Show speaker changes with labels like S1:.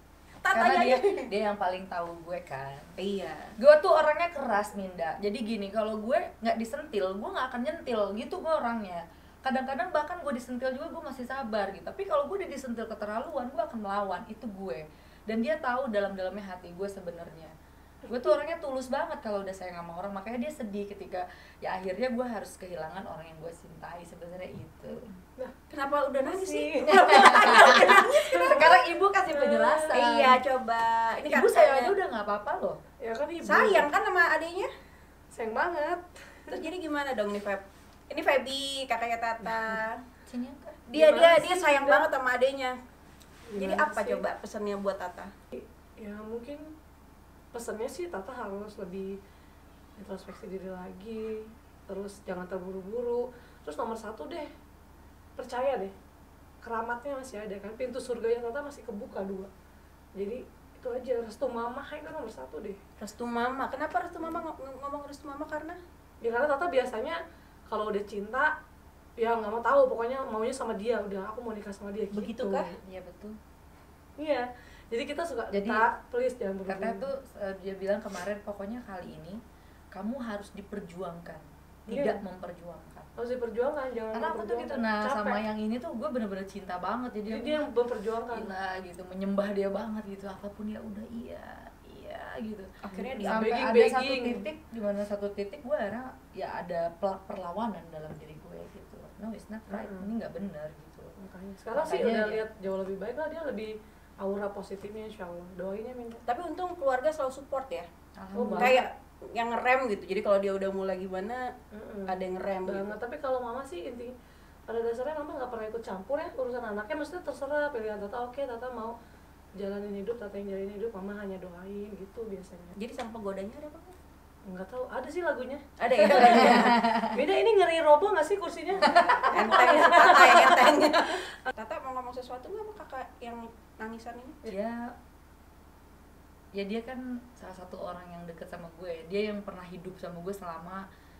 S1: mewe
S2: karena dia dia yang paling tahu gue kan.
S1: Iya.
S2: Gue tuh orangnya keras Minda. Jadi gini kalau gue nggak disentil gue nggak akan nyentil gitu gue orangnya. Kadang-kadang bahkan gue disentil juga gue masih sabar gitu. Tapi kalau gue udah disentil keterlaluan gue akan melawan. Itu gue. Dan dia tahu dalam-dalamnya hati gue sebenarnya. Gue tuh orangnya tulus banget kalau udah sayang sama orang. Makanya dia sedih ketika ya akhirnya gue harus kehilangan orang yang gue cintai. Sebenarnya itu
S1: kenapa udah nangis sih?
S2: Sekarang ibu kasih penjelasan.
S1: Iya coba. Ini
S2: ibu saya aja udah nggak apa-apa loh.
S3: Ya kan ibu.
S1: Sayang kan sama adiknya?
S3: Sayang banget.
S1: Terus jadi gimana dong nih Feb? Ini Febi kakaknya Tata. Dia dia dia sayang banget sama adiknya. jadi
S3: Gimana
S1: apa
S3: sih?
S1: coba pesannya buat Tata?
S3: Ya mungkin pesannya sih Tata harus lebih introspeksi diri lagi. Terus jangan terburu-buru. Terus nomor satu deh percaya deh keramatnya masih ada kan pintu surganya Tata masih kebuka dua jadi itu aja restu mama itu nomor satu deh
S1: restu mama kenapa restu mama ng- ngomong restu mama karena
S3: ya karena Tata biasanya kalau udah cinta ya nggak mau tahu pokoknya maunya sama dia udah aku mau nikah sama dia gitu.
S1: Begitukah?
S2: iya betul
S3: iya jadi kita suka
S2: Jadi,
S3: tak please jangan buru
S2: Kakak tuh eh, dia bilang kemarin pokoknya kali ini kamu harus diperjuangkan, tidak
S3: Iya.
S2: memperjuangkan.
S3: Harus diperjuangkan jangan
S2: Karena aku tuh gitu, nah
S3: Capek.
S2: sama yang ini tuh gue bener-bener cinta banget jadi,
S3: jadi dia yang memperjuangkan
S2: gila gitu, menyembah dia banget gitu, apa pun ya udah iya, iya gitu.
S1: akhirnya dia
S2: Sampai
S3: begging,
S2: ada
S3: begging.
S2: satu titik di mana satu titik gue akhirnya ya ada perlawanan dalam diri gue gitu. No, it's not right.
S3: Mm-mm.
S2: Ini nggak benar gitu.
S3: makanya sekarang sih
S2: Makanya
S3: udah
S2: dia-
S3: lihat jauh lebih baik lah dia lebih aura positifnya insya Allah doainnya minta
S1: tapi untung keluarga selalu support ya
S2: Alhamdulillah.
S1: kayak yang ngerem gitu. Jadi kalau dia udah mulai gimana
S3: Mm-mm.
S1: ada yang ngerem gitu.
S3: tapi kalau mama sih inti pada dasarnya mama nggak pernah ikut campur ya urusan anaknya maksudnya terserah pilihan tata oke tata mau jalanin hidup tata yang jalanin hidup mama hanya doain gitu biasanya.
S1: Jadi sama penggodanya ada apa?
S3: Nggak tahu ada sih lagunya.
S1: Ada ya?
S3: Beda ini ngeri roboh nggak sih kursinya?
S1: Enteng Tata yang enteng. Tata mau ngomong sesuatu nggak sama kakak yang nangisan ini?
S2: Dia ya dia kan salah satu orang yang deket sama gue. Dia yang pernah hidup sama gue selama